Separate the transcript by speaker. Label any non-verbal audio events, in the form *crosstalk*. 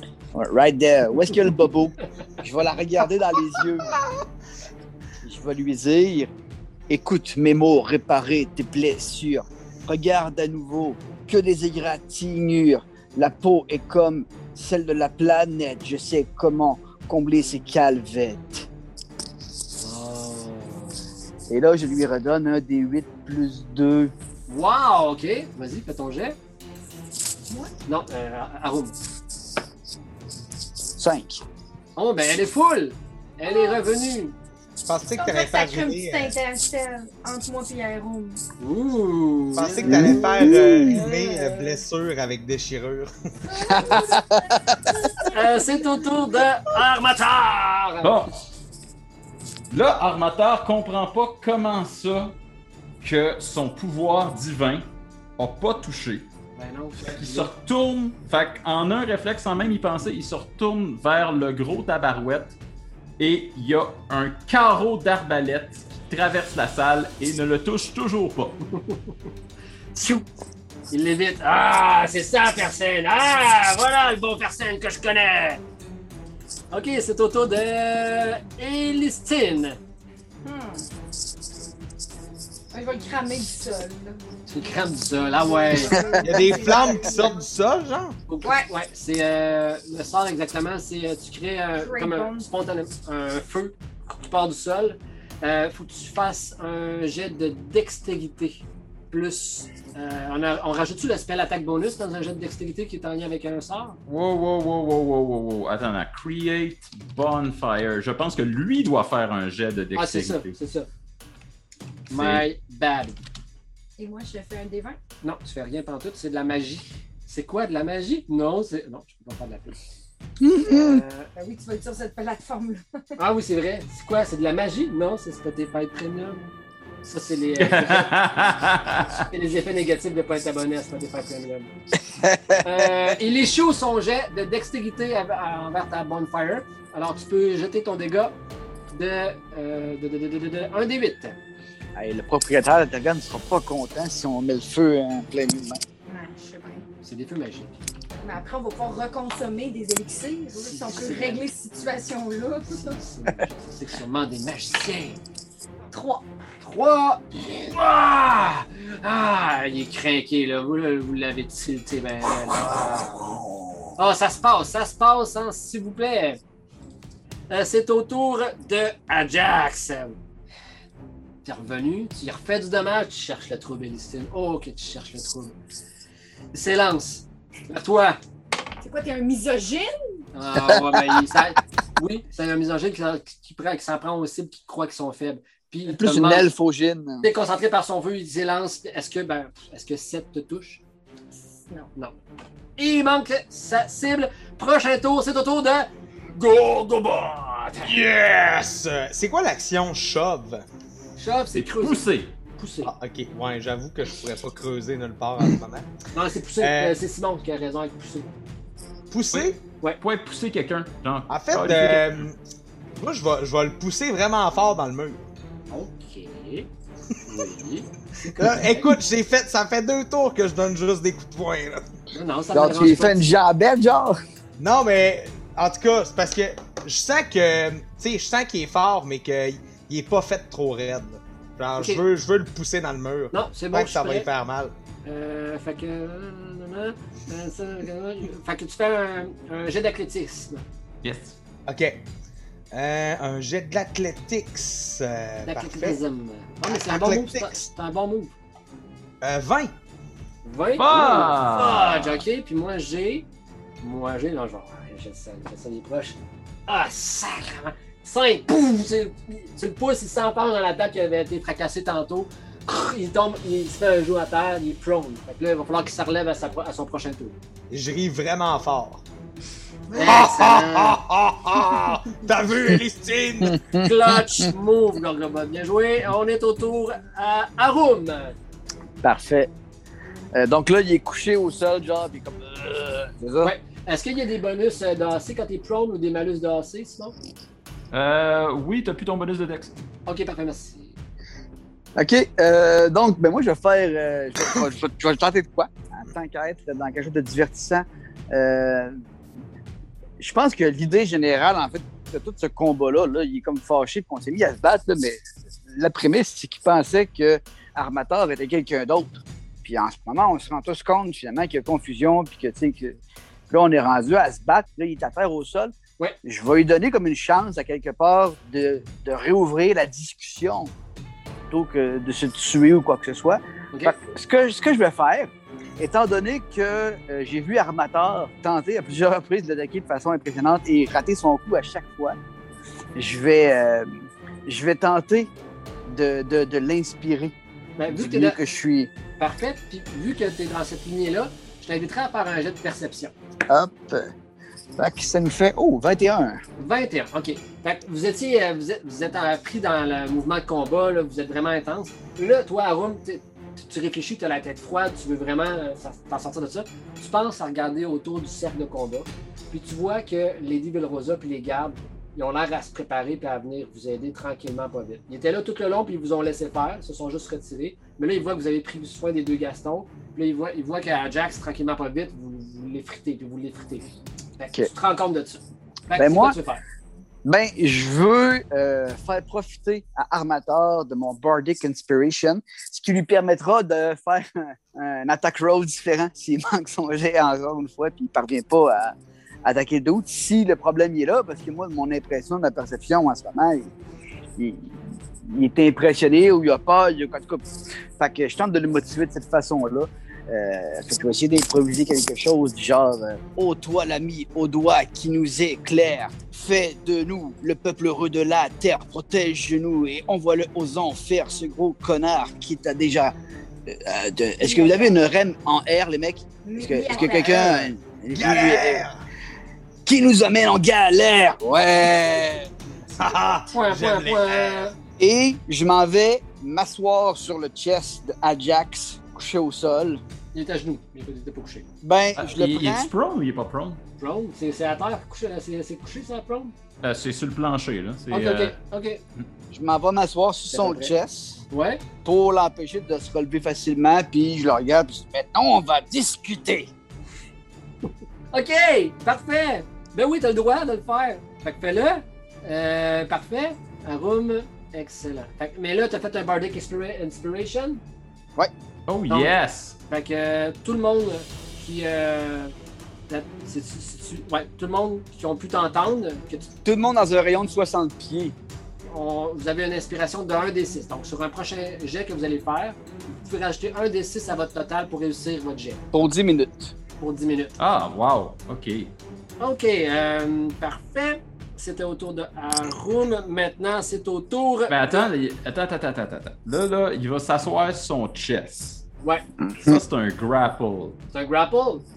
Speaker 1: ouais, Right there. Où est-ce qu'il y a le bobo? Je vais la regarder dans les yeux. Je vais lui dire Écoute mes mots, réparer tes blessures. Regarde à nouveau que des égratignures. La peau est comme celle de la planète. Je sais comment combler ces calvettes. Et là, je lui redonne un des 8 plus 2.
Speaker 2: Wow, ok. Vas-y, fais ton jet. Non, euh, Arum.
Speaker 1: 5.
Speaker 2: Oh, ben elle est full. Elle est revenue.
Speaker 3: Je pensais que
Speaker 4: On
Speaker 3: t'allais
Speaker 4: dirait que ça
Speaker 3: faire
Speaker 4: crée une
Speaker 3: gêner.
Speaker 4: petite
Speaker 3: euh,
Speaker 4: interstelle entre moi et Arum.
Speaker 2: Ouh.
Speaker 3: Je pensais que t'allais faire euh, rimer euh, blessure avec déchirure.
Speaker 2: Euh, c'est au tour de Armatar.
Speaker 5: Bon. Là, Armatar comprend pas comment ça que son pouvoir divin a pas touché.
Speaker 2: Ben non,
Speaker 5: Il se retourne, fait en un réflexe, sans même y penser, il se retourne vers le gros tabarouette et il y a un carreau d'arbalète qui traverse la salle et ne le touche toujours pas.
Speaker 2: Tchou! Il l'évite. Ah, c'est ça, personne. Ah, voilà le bon personne que je connais. Ok, c'est au tour de Elistine.
Speaker 4: Hmm. Ouais, Je vais le cramer du sol. là.
Speaker 2: Tu le crames du sol, ah
Speaker 4: *laughs*
Speaker 2: ouais.
Speaker 3: Il y a des flammes qui sortent du sol, genre.
Speaker 2: ouais, ouais. C'est euh, le sort exactement. C'est euh, tu crées un,
Speaker 4: Great
Speaker 2: comme un
Speaker 4: Bone.
Speaker 2: spontané, un feu qui part du sol. Euh, faut que tu fasses un jet de dextérité plus. euh, on, a- on rajoute-tu le spell attaque bonus dans un jet de dextérité qui est en lien avec un sort?
Speaker 5: Wow, wow, wow, wow, wow, wow, wow. Attends, là. create bonfire. Je pense que lui doit faire un jet de
Speaker 2: Ah, c'est ça,
Speaker 5: dextérité.
Speaker 2: c'est ça.
Speaker 5: C'est-
Speaker 2: My bad.
Speaker 4: Et moi, je fais un dévin.
Speaker 2: Non, tu fais rien pendant tout, c'est de la magie. C'est quoi de la magie? Non, c'est. Non, je peux pas faire de la pub. Euh,
Speaker 4: Ben oui, tu vas être sur cette plateforme-là.
Speaker 2: Ah oui, c'est vrai. C'est quoi? C'est de la magie? Non, c'est Spotify Premium. Ça, c'est les, euh,
Speaker 5: *laughs*
Speaker 2: c'est les effets négatifs de ne pas être abonné à Spotify Premium. Euh, il échoue son jet de dextérité av- à- envers ta bonfire. Alors, tu peux jeter ton dégât de, euh, de, de, de, de, de, de 1 des 8.
Speaker 1: Hey, le propriétaire de Tagan ne sera pas content si on met le feu en plein milieu.
Speaker 4: Ouais, je sais bien.
Speaker 2: C'est des feux magiques.
Speaker 4: Mais après, on va pouvoir reconsommer des élixirs. Si on peut régler cette situation-là. *laughs*
Speaker 2: C'est- C'est sûrement des magiciens.
Speaker 4: Trois.
Speaker 2: 3. Ah! Ah, il est craqué, là. Vous, là, vous l'avez tilté, ben. là, là. Ah, ça se passe, ça se passe, hein, s'il vous plaît. Euh, c'est au tour de Ajax. T'es revenu, tu y refais du dommage, tu cherches le trouble, Elistine. Oh, que tu cherches le trouble. Il s'élance. À toi.
Speaker 4: C'est quoi, t'es un misogyne?
Speaker 2: Ah, ouais, ben, il- ça- oui, c'est un misogyne qui, s'en- qui prend, qui s'en prend aux cibles qui croient qu'ils sont faibles. Puis, il te
Speaker 1: Plus une
Speaker 2: demande-
Speaker 1: elfe au gin.
Speaker 2: il est concentré par son feu, il s'élance. Est-ce que, ben, est-ce que 7 te touche?
Speaker 4: Non.
Speaker 2: Non. Et il manque sa cible. Prochain tour, c'est au tour de Gorgobot.
Speaker 3: Ah, Yes! C'est quoi l'action shove?
Speaker 2: Shove, c'est
Speaker 5: C'est
Speaker 2: creuser.
Speaker 5: poussé.
Speaker 2: Pousser.
Speaker 3: Ah, ok. Ouais, j'avoue que je pourrais pas creuser nulle part en ce moment.
Speaker 2: Non, c'est pousser.
Speaker 3: Euh,
Speaker 2: Euh, c'est Simon qui a raison avec pousser.
Speaker 3: Pousser?
Speaker 5: Point pousser quelqu'un. Genre,
Speaker 3: En fait,
Speaker 5: Ah,
Speaker 3: euh, moi, je vais, je vais le pousser vraiment fort dans le mur.
Speaker 2: Ok.
Speaker 1: Euh,
Speaker 2: Oui.
Speaker 3: Là, écoute, j'ai fait, ça fait deux tours que je donne juste des coups de poing. là.
Speaker 2: Non, non, ça me
Speaker 1: Genre, tu lui
Speaker 2: dérange pas.
Speaker 1: fais une jabette, genre.
Speaker 3: Non, mais en tout cas, c'est parce que je sens que, tu sais, je sens qu'il est fort, mais qu'il il est pas fait trop raide. là. Genre,
Speaker 2: Ok.
Speaker 3: je veux, je veux le pousser dans le mur.
Speaker 2: Non, c'est bon,
Speaker 3: Peut-être
Speaker 2: je
Speaker 3: que
Speaker 2: suis
Speaker 3: ça va
Speaker 2: prêt.
Speaker 3: lui faire mal.
Speaker 2: Euh, fait que... euh, euh, ça, euh, Fait que tu fais un, un jet d'athlétisme.
Speaker 5: yes.
Speaker 3: Ok. Euh, un jet de l'athlétics. Euh, parfait.
Speaker 2: D'athlétisme. Non, Ben, Ah, mais c'est un bon move. C'est un-
Speaker 3: Athletics.
Speaker 2: c'est un bon move.
Speaker 3: Euh, 20.
Speaker 2: 20.
Speaker 5: Ah!
Speaker 2: Fudge, ok. Puis moi, j'ai. Moi, j'ai. Non, genre, j'ai ça, j'ai ça des proches. Ah, sacrément. 5. Boum! Tu, tu le pousses, il s'empare dans la table qui avait été fracassée tantôt. Crrr, Il tombe, il se fait un jour à terre, il est prone. Fait que là, il va falloir qu'il se relève à, sa pro- à son prochain tour.
Speaker 3: Je ris vraiment fort.
Speaker 2: Excellent.
Speaker 3: *laughs* T'as vu, Elistine?
Speaker 2: Clutch move, Gorgobot. Bien joué. On est au tour à Arum.
Speaker 1: Parfait. Euh, donc là, il est couché au sol, genre, puis comme. euh, C'est ça?
Speaker 2: Ouais. Est-ce qu'il y a des bonus euh, d'AC quand t'es prone ou des malus d'AC sinon?
Speaker 5: Euh, oui, t'as plus ton bonus de dex.
Speaker 2: Ok, parfait, merci.
Speaker 1: OK. euh, donc, ben moi, je vais faire. euh, je, vais, je vais- je vais tenter de quoi? En tant qu'être dans quelque chose de divertissant. Euh, je pense que l'idée générale, en fait, de tout ce combat-là, là, il est comme fâché puis qu'on s'est mis à se battre, là, mais la prémisse, c'est qu'il pensait que Armator était quelqu'un d'autre. Puis en ce moment, on se rend tous compte, finalement, qu'il y a confusion, puis que, tu sais, que que là, on est rendu à se battre, là, il est à terre au sol.
Speaker 2: Ouais.
Speaker 1: Je vais lui donner comme une chance, à quelque part, de, de réouvrir la discussion plutôt que de se tuer ou quoi que ce soit.
Speaker 2: Ok.
Speaker 1: Fait que ce, que, ce que je vais faire, étant donné que euh, j'ai vu Armator tenter à plusieurs *laughs* reprises de l'attaquer de façon impressionnante et rater son coup à chaque fois, je vais, euh, je vais tenter de, de- de l'inspirer.
Speaker 2: Ben, vu
Speaker 1: Du
Speaker 2: que t'es
Speaker 1: mieux
Speaker 2: dans-
Speaker 1: que je suis.
Speaker 2: Parfait. Puis vu que tu es dans cette lignée-là, je t'inviterai à faire un jet de perception.
Speaker 1: Hop! Fait que ça nous fait. Oh, 21!
Speaker 2: 21, OK. Fait que vous étiez euh, vous êtes, vous êtes euh, pris dans le mouvement de combat, là, vous êtes vraiment intense. Et là, toi, Arum, t'es- tu- tu réfléchis, tu as la tête froide, tu veux vraiment euh, s'en- t'en sortir de ça. Tu penses à regarder autour du cercle de combat, puis tu vois que Lady Rosa puis les gardes, ils ont l'air à se préparer puis à venir vous aider tranquillement, pas vite. Ils étaient là tout le long, puis ils vous ont laissé faire, ils se sont juste retirés. Mais là, ils voient que vous avez pris soin des deux Gastons, puis là, ils voient, ils voient qu'Ajax, tranquillement, pas vite, vous, vous les fritez, puis vous les fritez. Fait que
Speaker 1: Ok.
Speaker 2: tu te rends compte de ça. Fait que
Speaker 1: Ben,
Speaker 2: c'est
Speaker 1: moi,
Speaker 2: quoi tu veux faire?
Speaker 1: Ben, je veux euh, faire profiter à Armator de mon Bardic Inspiration, ce qui lui permettra de faire un, un attack roll différent s'il *laughs* manque son jet encore une fois puis il parvient pas à, attaquer d'autres. Si le problème il est là, parce que moi, mon impression, ma perception en ce moment, il, il- il est impressionné ou il a peur, il a quoi de coup. Fait que je tente de le motiver de cette façon-là. Euh, fait que je vais essayer d'improviser quelque chose du genre euh, Ô toi l'ami, au doigt qui nous éclaire, fais de nous le peuple heureux de la terre, protège-nous et envoie-le aux enfers, ce gros connard qui t'a déjà. euh, euh, de- Est-ce que vous avez une reine en R, les mecs Est-ce que, est-ce que quelqu'un. euh,
Speaker 3: Galère! *laughs*
Speaker 1: Qui nous amène en galère Ouais
Speaker 3: Ah,
Speaker 2: Point,
Speaker 3: j'aime
Speaker 2: point,
Speaker 3: les
Speaker 2: point.
Speaker 1: Et je m'en vais m'asseoir sur le chest d'Ajax, couché au sol.
Speaker 2: Il est à genoux, mais il était pas couché.
Speaker 1: Ben,
Speaker 5: Ah,
Speaker 1: je
Speaker 5: il,
Speaker 1: le
Speaker 5: il est
Speaker 1: prends.
Speaker 5: prone ou il est pas prone?
Speaker 2: Prone, c'est c'est à terre, couché, c'est c'est couché, ça, Prone?
Speaker 5: Euh, c'est sur le plancher, là. C'est,
Speaker 2: Ok,
Speaker 5: euh,
Speaker 2: ok, ok.
Speaker 1: Je m'en vais m'asseoir sur
Speaker 2: C'est
Speaker 1: son
Speaker 2: vrai.
Speaker 1: chest
Speaker 2: Ouais,
Speaker 1: pour l'empêcher de se relever facilement. Puis je le regarde, puis je dis Maintenant, on va discuter.
Speaker 2: ok, parfait. Ben oui, t'as le droit de le faire. Fait que fais-le. Euh, parfait. Un room, excellent. Fait que- mais là, t'as fait un Bardic Inspira- Inspiration.
Speaker 5: Oh
Speaker 2: Non.
Speaker 5: yes!
Speaker 2: Fait que euh, tout le monde qui. Euh, la- c'est- c'est- c'est- ouais, tout le monde qui ont pu t'entendre, que tu-
Speaker 1: Tout le monde dans un rayon de 60 pieds.
Speaker 2: on- vous avez une inspiration de 1 des 6. Donc, sur un prochain jet que vous allez faire, vous pouvez rajouter 1 des 6 à votre total pour réussir votre jet
Speaker 1: Pour 10 minutes.
Speaker 2: pour 10 minutes.
Speaker 5: Ah, wow! Ok.
Speaker 2: OK, euh, parfait. C'était au tour de Harum. Maintenant, c'est au tour.
Speaker 5: Ben attends, là, il- attends, attends, attends, attends, attends. Là, là, il va s'asseoir sur son chest.
Speaker 2: Ouais,
Speaker 5: Ça, c'est un grapple.
Speaker 2: c'est un grapple.